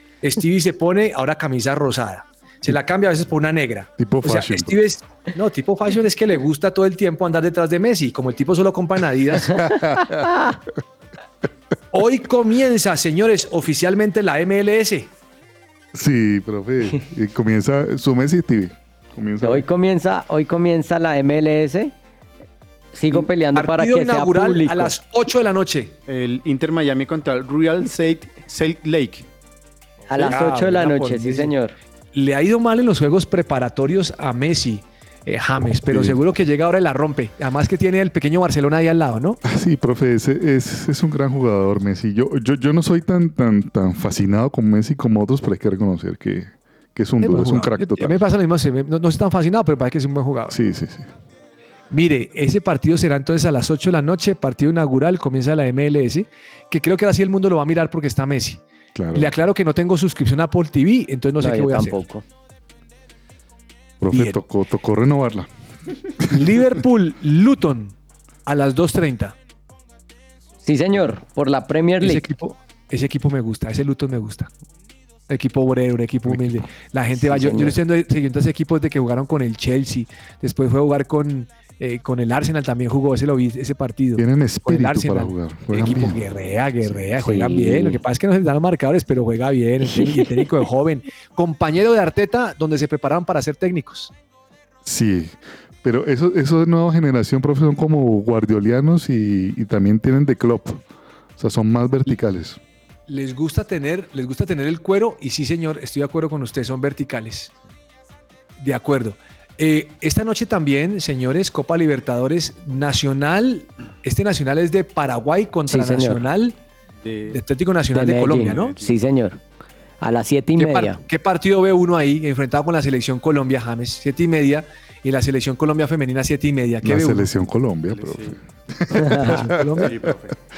Stevie se pone ahora camisa rosada. Se la cambia a veces por una negra. Tipo O sea, fashion. Steve es- no, tipo fashion es que le gusta todo el tiempo andar detrás de Messi. Como el tipo solo compra Adidas. Hoy comienza, señores, oficialmente la MLS. Sí, profe. Y comienza su Messi TV. Comienza Hoy comienza, hoy comienza la MLS. Sigo peleando para que sea público. a las 8 de la noche. El Inter Miami contra el Real Salt, Lake. A las Ah, 8 de la noche, sí señor. Le ha ido mal en los juegos preparatorios a Messi, eh, James, pero Sí. seguro que llega ahora y la rompe. Además que tiene el pequeño Barcelona ahí al lado, ¿no? Ah, Sí, profe, ese es, es un gran jugador, Messi. Yo, yo, yo no soy tan, tan, tan fascinado con Messi como otros, pero hay que reconocer que, que es un, Es duro, es un crack Yo- A mí me total. pasa lo mismo, me- no, no estoy tan fascinado, pero parece que es un buen jugador. Sí, sí, sí. Mire, ese partido será entonces a las 8 de la noche, partido inaugural, comienza la MLS, que creo que ahora sí el mundo lo va a mirar porque está Messi. Claro. Le aclaro que no tengo suscripción a Apple TV, entonces no sé No, qué yo voy a tampoco. Profe, tocó, tocó renovarla. hacer. Liverpool, Luton, a las 2.30. Sí, señor, por la Premier Ese League. equipo, ese equipo me gusta, ese Luton me gusta. Equipo obrero, un equipo humilde. La gente Sí, va, yo, yo estoy siguiendo- ese equipo desde que jugaron con el Chelsea, después fue a jugar con, eh, con el Arsenal también jugó, ese lo vi, ese partido. Tienen Con el espíritu para jugar. Juegan Equipo bien. guerrea, guerrea, juegan bien. Lo que pasa es que no se dan los marcadores, pero juega bien. El técnico, el técnico es joven. Compañero de Arteta, donde se preparaban para ser técnicos. Sí, pero eso, eso de nueva generación, profe, son como guardiolianos y, y también tienen de club. O sea, son más verticales. Les gusta tener, les gusta tener el cuero, y sí, señor, estoy de acuerdo con usted, son verticales. De acuerdo. Eh, esta noche también, señores, Copa Libertadores Nacional. Este Nacional es de Paraguay contra Sí. Nacional, de Atlético Nacional de. Colombia, ¿no? Sí, señor. A las siete y ¿Qué, par- media. qué partido ve uno ahí enfrentado con la selección Colombia, James? Siete y media. Y la selección Colombia femenina, siete y media. ¿Qué La ve uno? selección Colombia, profe. Selección Colombia.